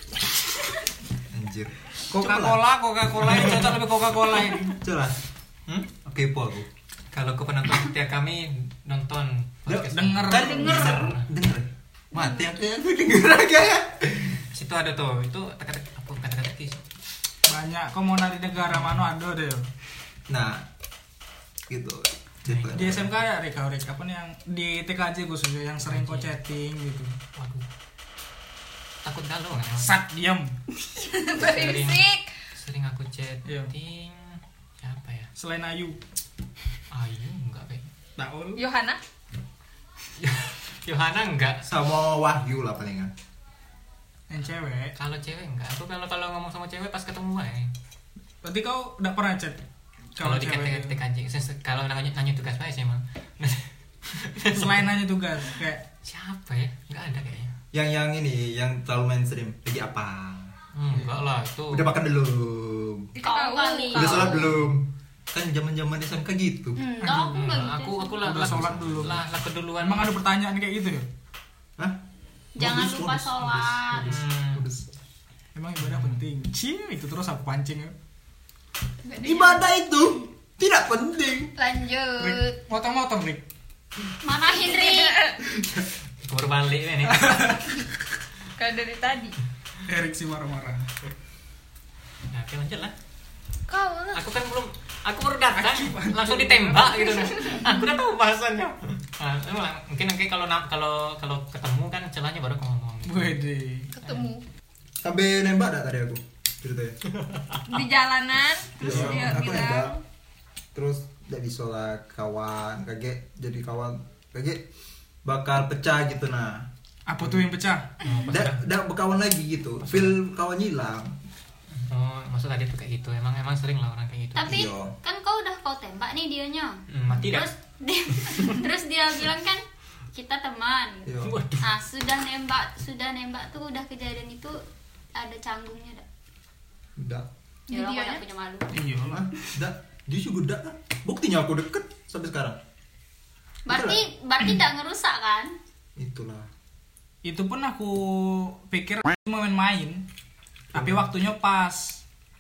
anjir Coca Cola Coca Cola ini cocok lebih Coca Cola ini celah hmm? kepo aku Kalau ke penonton setia kami nonton podcast Denger. kan Denger. denger mati aku ya. aku ya. denger aja situ ada tuh itu teka-teki apa bukan teka-teki sih. banyak kau mau dari negara mana ada deh Nah, gitu. Gitu. di SMK ya Rika Rika apa nih yang di TKJ khususnya yang sering kau chatting gitu waduh takut galau kan sat diam Berisik. sering aku Iya. chatting apa ya selain Ayu Ayu enggak kayak Taul Yohana? Yohana enggak Sama Wahyu lah kan. palingan. yang cewek kalau cewek enggak aku kalau kalau ngomong sama cewek pas ketemu aja berarti kau udah pernah chat kalau di cewek ya. ketek aja Ses- kalau nanya nanya tugas aja sih emang selain nanya tugas kayak siapa ya enggak ada kayaknya Yang yang ini, yang terlalu mainstream. Lagi apa? Hmm, enggak lah itu Udah makan belum? Kita tahu. kali. Udah sholat belum? Kan zaman-zaman SMK gitu. Enggak, aku enggak gitu. Nah, aku aku lah Udah lah- sholat belum? lah lah keduluan emang ada pertanyaan kayak gitu ya Hah? Jangan Modus, lupa modus, sholat. Hmm. modus, modus. emang ibadah penting cie itu terus aku pancing ya Ibadah itu tidak penting. Lanjut. Rik motong-motong Rik Mana Henry? baru balik ini Kalau dari tadi. Erik sih marah-marah nah oke lanjut lah Kau lah. aku kan belum aku baru datang langsung ditembak gitu nah. aku udah tahu bahasannya nah, emang lah, mungkin nanti kalau na- kalau kalau ketemu kan celahnya baru aku ngomong Wede Ketemu. Sampai nembak dah tadi aku ceritanya. Di jalanan. Terus Iya, dia aku nembak. bilang. Terus jadi sholat kawan, kaget jadi kawan, kaget bakal pecah gitu nah. apa tuh yang pecah oh, pas udah- Tidak berkawan lagi gitu. Feel kawan hilang. oh, maksud tadi tuh kayak gitu emang emang sering lah orang kayak gitu Tapi Iya. kan kau udah kau tembak nih dianya. Hmm, mati dah Terus dia, terus dia bilang kan kita teman. gitu. Yo. waduh Nah, sudah nembak, sudah nembak tuh udah kejadian itu ada canggungnya dah. Udah. Ya aku Dianya? udah punya malu. iya Hah? Dah. Dia juga dah. Buktinya aku deket sampai sekarang. Berarti berarti tidak ngerusak kan? Itulah. itu pun aku pikir cuma main-main tapi waktunya pas